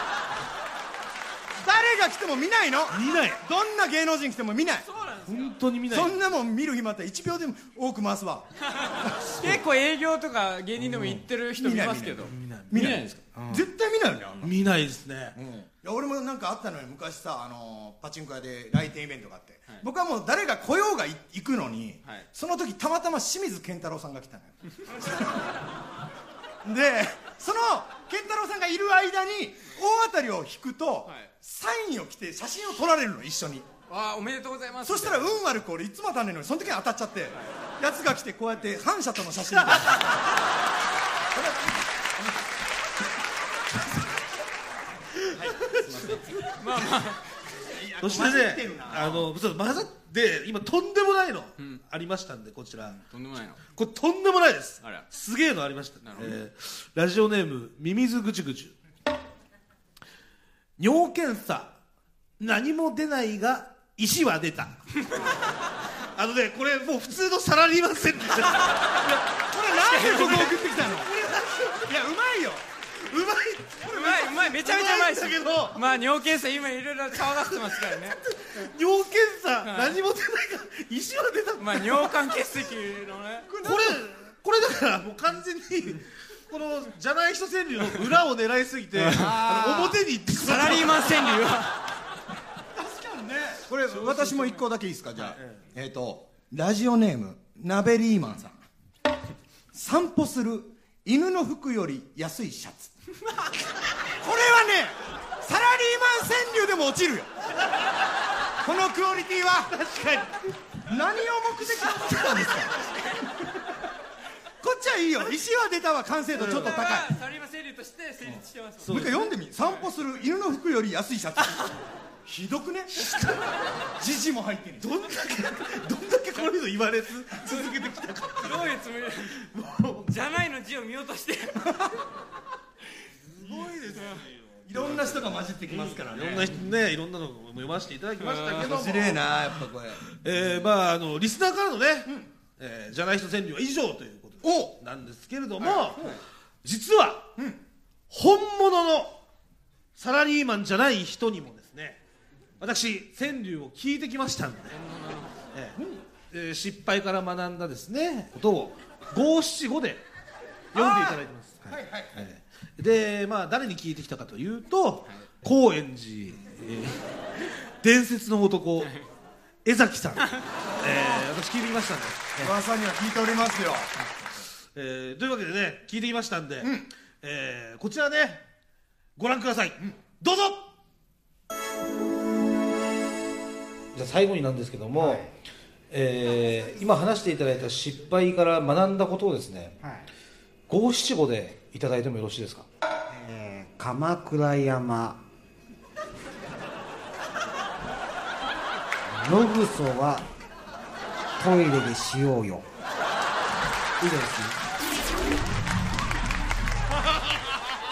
誰が来ても見ないの見ないどんな芸能人来ても見ない本当に見ないそんなもん見る暇あったら1秒でも多く回すわ結構営業とか芸人でも行ってる人見ますけど見ないですか、絶対見ないよねあんな見ないですね、いや俺もなんかあったのよ昔さ、あのーパチンコ屋で来店イベントがあって、僕はもう誰が来ようがい行くのに、いその時たまたま清水健太郎さんが来た のよでその健太郎さんがいる間に大当たりを引くと、いサインを着て写真を撮られるの一緒にああおめでとうございますそしたら運悪く俺いつも当たんねえのにその時に当たっちゃってやつが来てこうやって反射との写真がそしてねあのそう混ざって今とんでもないの、ありましたんでこちら、とんでもないのこれとんでもないですあらすげえのありました、えーラジオネームミミズぐちぐち尿検査何も出ないが石 は出たあのねこれもう普通のサラリーマンセ ンターこれ何でここ送ってきたのいやうまいようまいうまいうまいめちゃめちゃうま いですだけどまあ尿検査今いろいろ騒がせてますからね 尿検査何も出ないが石は出たまあ尿管結石のねこれこれだからもう完全にこのじゃない人川柳の裏を狙いすぎてあの表に行ってサラリーマン川柳はこれ私も一個だけいいですかじゃあえっ、とラジオネームナベリーマンさん散歩する犬の服より安いシャツ これはねサラリーマン川柳でも落ちるよこのクオリティは確かに何を目的に作ったんですか こっちはいいよ石は出たは完成度ちょっと高いサラリーマン川柳として成立してますもう一回読んでみ散歩する犬の服より安いシャツひど くねじじも入ってるどんだけどんだけこういうの言われず続けてきたかどういうつもりじゃないの字を見落としていろんな人が混じってきますからいろんな人ねいろんなのも読ませていただきましたけども綺麗なやっぱこれえーまああのリスナーからのね、えーじゃない人川柳は以上ということなんですけれども、実は、本物のサラリーマンじゃない人にもですね私川柳を聞いてきましたんで、えーえー失敗から学んだですねことを五七五で読んでいただいてます。はいえーでまあ誰に聞いてきたかというと、高円寺、えー伝説の男江崎 さん、えー私聞いてきましたんで、噂には聞いておりますよえーというわけでね聞いてきましたんで、えーこちらねご覧ください、どうぞじゃあ最後になんですけども、えー今話していただいた失敗から学んだことをですね五七五でいただいてもよろしいですかえー鎌倉山ロブソはトイレでしようよ以上ですね